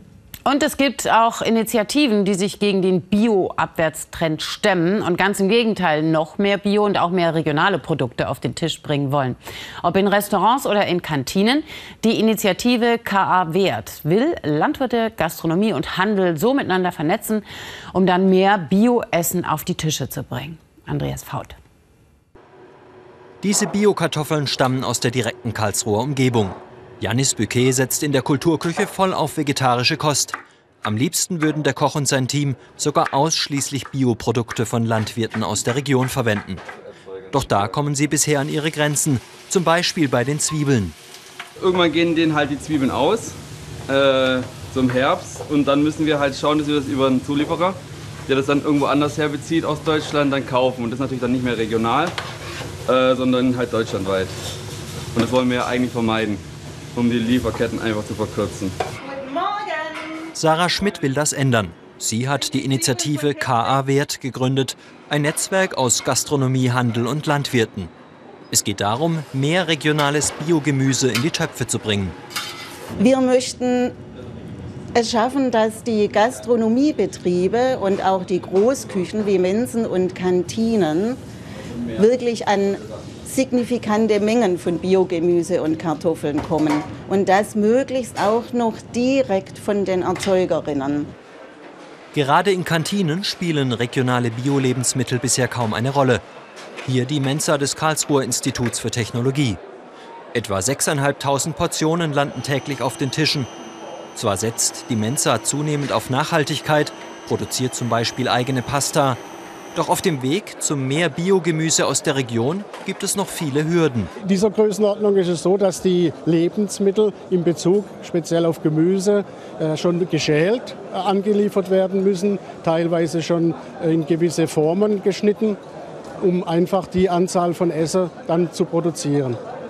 Und es gibt auch Initiativen, die sich gegen den Bio-Abwärtstrend stemmen und ganz im Gegenteil noch mehr Bio und auch mehr regionale Produkte auf den Tisch bringen wollen. Ob in Restaurants oder in Kantinen, die Initiative KA Wert will Landwirte, Gastronomie und Handel so miteinander vernetzen, um dann mehr Bio-Essen auf die Tische zu bringen. Andreas Faut. Diese Bio-Kartoffeln stammen aus der direkten Karlsruher Umgebung. Janis Bouquet setzt in der Kulturküche voll auf vegetarische Kost. Am liebsten würden der Koch und sein Team sogar ausschließlich Bioprodukte von Landwirten aus der Region verwenden. Doch da kommen sie bisher an ihre Grenzen, zum Beispiel bei den Zwiebeln. Irgendwann gehen denen halt die Zwiebeln aus, äh, zum Herbst. Und dann müssen wir halt schauen, dass wir das über einen Zulieferer, der das dann irgendwo anders herbezieht aus Deutschland, dann kaufen. Und das ist natürlich dann nicht mehr regional, äh, sondern halt deutschlandweit. Und das wollen wir ja eigentlich vermeiden um die Lieferketten einfach zu verkürzen. Sarah Schmidt will das ändern. Sie hat die Initiative KA Wert gegründet, ein Netzwerk aus Gastronomie, Handel und Landwirten. Es geht darum, mehr regionales Biogemüse in die Töpfe zu bringen. Wir möchten es schaffen, dass die Gastronomiebetriebe und auch die Großküchen wie Mensen und Kantinen wirklich an signifikante Mengen von Biogemüse und Kartoffeln kommen. Und das möglichst auch noch direkt von den Erzeugerinnen. Gerade in Kantinen spielen regionale Bio-Lebensmittel bisher kaum eine Rolle. Hier die Mensa des Karlsruher Instituts für Technologie. Etwa 6.500 Portionen landen täglich auf den Tischen. Zwar setzt die Mensa zunehmend auf Nachhaltigkeit, produziert zum Beispiel eigene Pasta, doch auf dem Weg zum mehr Biogemüse aus der Region gibt es noch viele Hürden. In dieser Größenordnung ist es so, dass die Lebensmittel in Bezug speziell auf Gemüse äh, schon geschält äh, angeliefert werden müssen, teilweise schon in gewisse Formen geschnitten, um einfach die Anzahl von Esser dann zu produzieren.